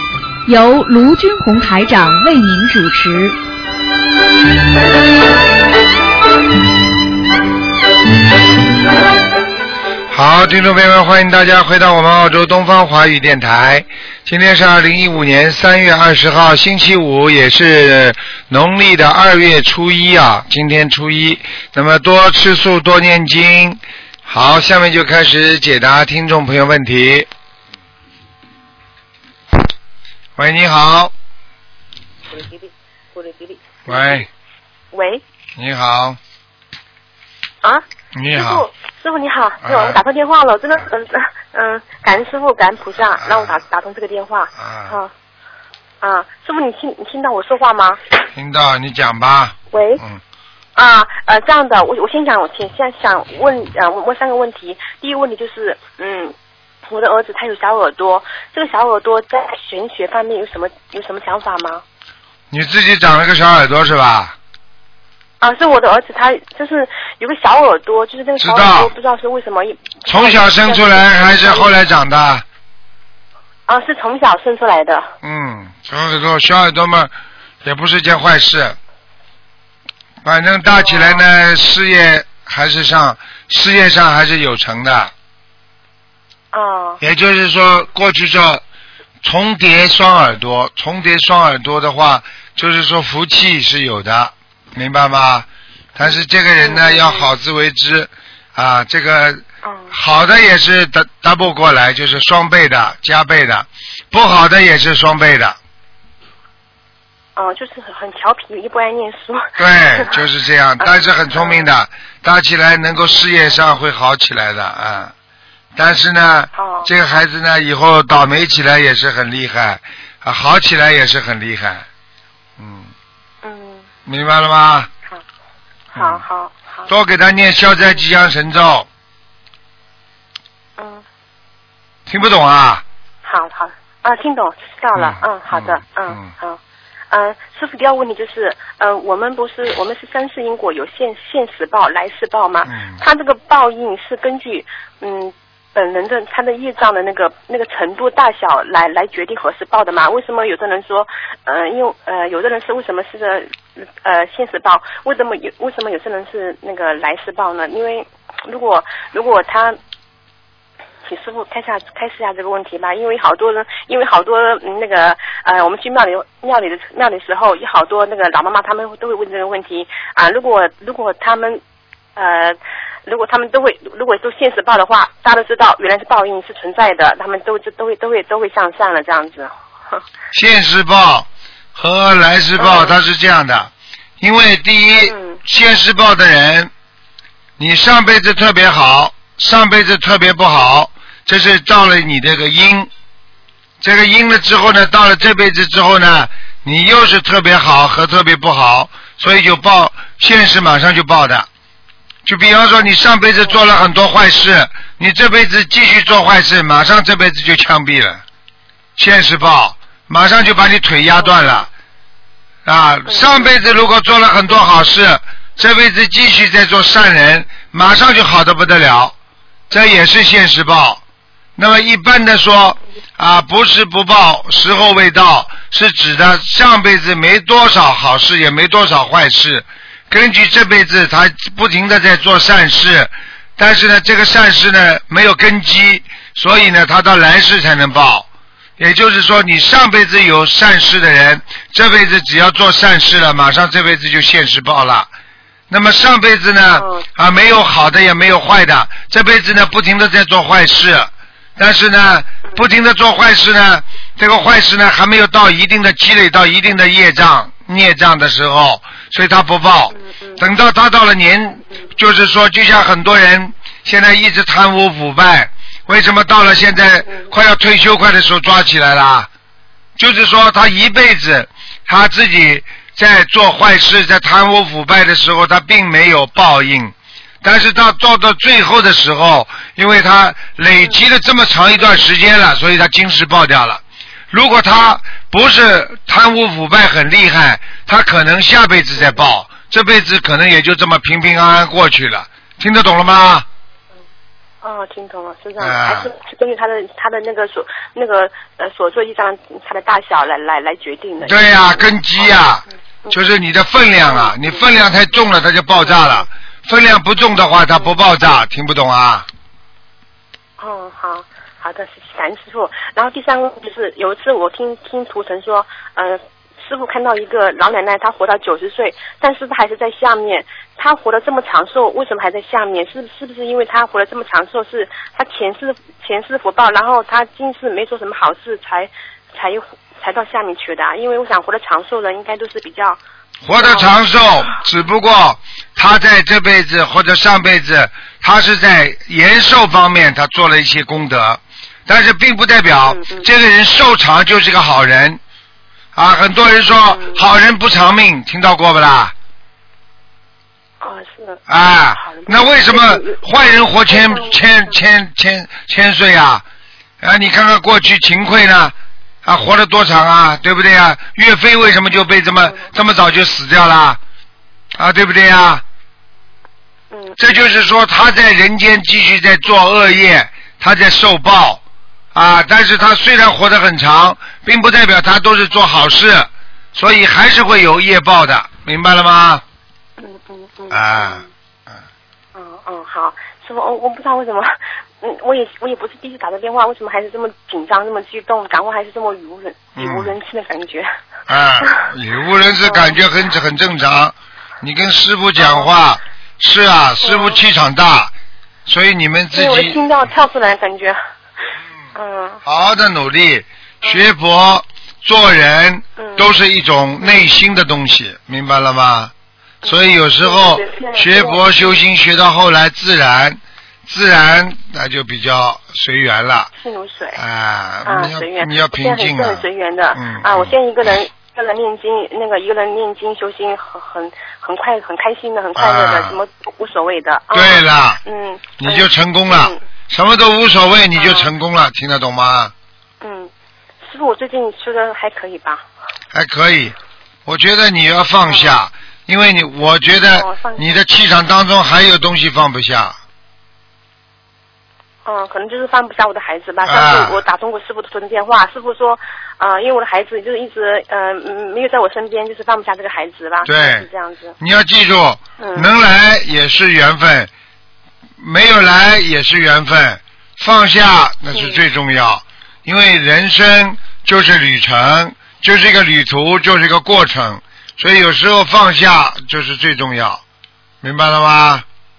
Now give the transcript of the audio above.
由卢军红台长为您主持。好，听众朋友们，欢迎大家回到我们澳洲东方华语电台。今天是二零一五年三月二十号，星期五，也是农历的二月初一啊。今天初一，那么多吃素，多念经。好，下面就开始解答听众朋友问题。喂，你好。喂，喂，你好，啊，你好师傅，，你好，啊对，我打通电话了，真的，嗯嗯，感恩师傅，感恩菩萨，让我打打通这个电话，啊，啊啊，师傅你听你听到我说话吗？听到你讲吧，喂，嗯，啊呃这样的，我我先讲，我先现在想问呃问三个问题，第一个问题就是嗯。我的儿子他有小耳朵，这个小耳朵在玄学方面有什么有什么想法吗？你自己长了个小耳朵是吧？啊，是我的儿子，他就是有个小耳朵，就是那个小耳朵不知道是为什么从小生出来还是后来长大？啊，是从小生出来的。嗯，小耳朵，小耳朵嘛，也不是件坏事。反正大起来呢，事业还是上，事业上还是有成的。哦也就是说，过去叫重叠双耳朵，重叠双耳朵的话，就是说福气是有的，明白吗？但是这个人呢，嗯要好自为之啊，这个嗯好的也是 dou- double 过来，就是双倍的、加倍的；不好的也是双倍的。哦，就是很很调皮，又不爱念书。对，就是这样。但是很聪明嗯的，大起来能够事业上会好起来的啊。但是呢，哦这个孩子呢，以后倒霉起来也是很厉害，啊，好起来也是很厉害。明白了吗？好，好好好。多给他念消灾吉祥神咒，嗯，听不懂啊？好好啊，听懂知道了。嗯嗯，好的。嗯嗯好。嗯，师傅，第二个问题就是，呃，我们不是我们是三世因果有现现世报、来世报吗？嗯他这个报应是根据嗯本人的他的业障的那个那个程度大小来来决定何时报的吗？为什么有的人说，呃，因为呃有的人是为什么是呃现世报，为什么有为什么有些人是那个来世报呢？因为如果如果他请师傅开下开示一下这个问题吧，因为好多人，因为好多那个呃，我们去庙里庙里的庙里的时候，有好多那个老妈妈他们都会问这个问题啊。如果如果他们呃，如果他们都会如果都现实报的话，大家都知道原来是报应是存在的，他们都就都会都会都会向善了这样子。现实报和来世报嗯它是这样的，因为第一嗯，现世报的人，你上辈子特别好，上辈子特别不好，这是造了你这个因。这个因了之后呢，到了这辈子之后呢，你又是特别好和特别不好，所以就报现世马上就报的。就比方说，你上辈子做了很多坏事，你这辈子继续做坏事，马上这辈子就枪毙了。现世报，马上就把你腿压断了。啊，上辈子如果做了很多好事，这辈子继续在做善人，马上就好的不得了，这也是现世报。那么一般的说啊，不是不报，时候未到，是指的上辈子没多少好事，也没多少坏事，根据这辈子他不停的在做善事，但是呢，这个善事呢没有根基，所以呢，他到来世才能报。也就是说，你上辈子有善事的人，这辈子只要做善事了，马上这辈子就现世报了。那么上辈子呢嗯，啊，没有好的也没有坏的，这辈子呢不停的在做坏事，但是呢，不停的做坏事呢，这个坏事呢还没有到一定的积累到一定的业障孽障的时候，所以他不报。等到他到了年，就是说，就像很多人现在一直贪污腐败，为什么到了现在快要退休快的时候抓起来了？就是说他一辈子他自己在做坏事，在贪污腐败的时候，他并没有报应。但是到做到最后的时候，因为他累积了这么长一段时间了，所以他今世报掉了。如果他不是贪污腐败很厉害，他可能下辈子再报，这辈子可能也就这么平平安安过去了。听得懂了吗？哦，听懂了，是这样，啊还是是根据他的他的那个所那个呃所做一张它的大小来来来决定的。对呀、根基呀、嗯就是你的分量啊，你分量太重了，它就爆炸了；分量不重的话，它不爆炸。听不懂啊？哦，好好的，感恩师傅。然后第三个就是有一次我听听图腾说，呃，师傅看到一个老奶奶，她活到九十岁，但是她还是在下面。她活得这么长寿，为什么还在下面？是是不是因为她活得这么长寿，是她前世前世福报，然后她今世没做什么好事，才才才到下面去的、啊？因为我想活得长寿的，应该都是比较活得长寿，只不过他在这辈子或者上辈子，他是在延寿方面他做了一些功德，但是并不代表这个人寿长就是个好人。啊，很多人说嗯好人不长命，听到过不啦？哦是啊，那为什么嗯坏人活千嗯千千千千岁啊？啊，你看看过去秦桧呢，啊，活了多长啊，对不对啊？岳飞为什么就被这么这么早就死掉了？啊，对不对啊？嗯这就是说他在人间继续在做恶业，他在受报啊。但是他虽然活得很长，并不代表他都是做好事，所以还是会有业报的，明白了吗？嗯嗯嗯啊，嗯嗯，好，师傅，我我不知道为什么，嗯，我也我也不是第一次打的电话，为什么还是这么紧张，这么激动，讲话还是这么语无伦语无伦次的感觉。啊，语无伦次感觉很 很正常。你跟师傅讲话，是啊，师傅气场大，所以你们自己，我的己心脏跳出来，感觉。嗯好好的努力学佛做人，嗯都是一种内心的东西，明白了吗？所以有时候学佛修心学到后来，自然自然那就比较随缘了是如水。啊！啊，你要随缘。你要平静啊很！随缘的。嗯啊，我嗯现在一个人。一个人念经，那个一个人念经修心，很很很快很开心的，很快乐的，啊什么无所谓的。啊对了，嗯。你就成功了嗯，什么都无所谓，你就成功了，听得懂吗？嗯，师傅，我最近吃的还可以吧？还可以，我觉得你要放下，因为你，我觉得哦放下你的气场当中还有东西放不下。嗯，可能就是放不下我的孩子吧。啊上次我打通过师傅的通电话，师傅说，呃，因为我的孩子就是一直呃嗯没有在我身边，就是放不下这个孩子吧。对是这样子。你要记住，嗯能来也是缘分，没有来也是缘分，放下那是最重要，因为人生就是旅程，就是一个旅途，就是一个过程，所以有时候放下就是最重要，明白了吗？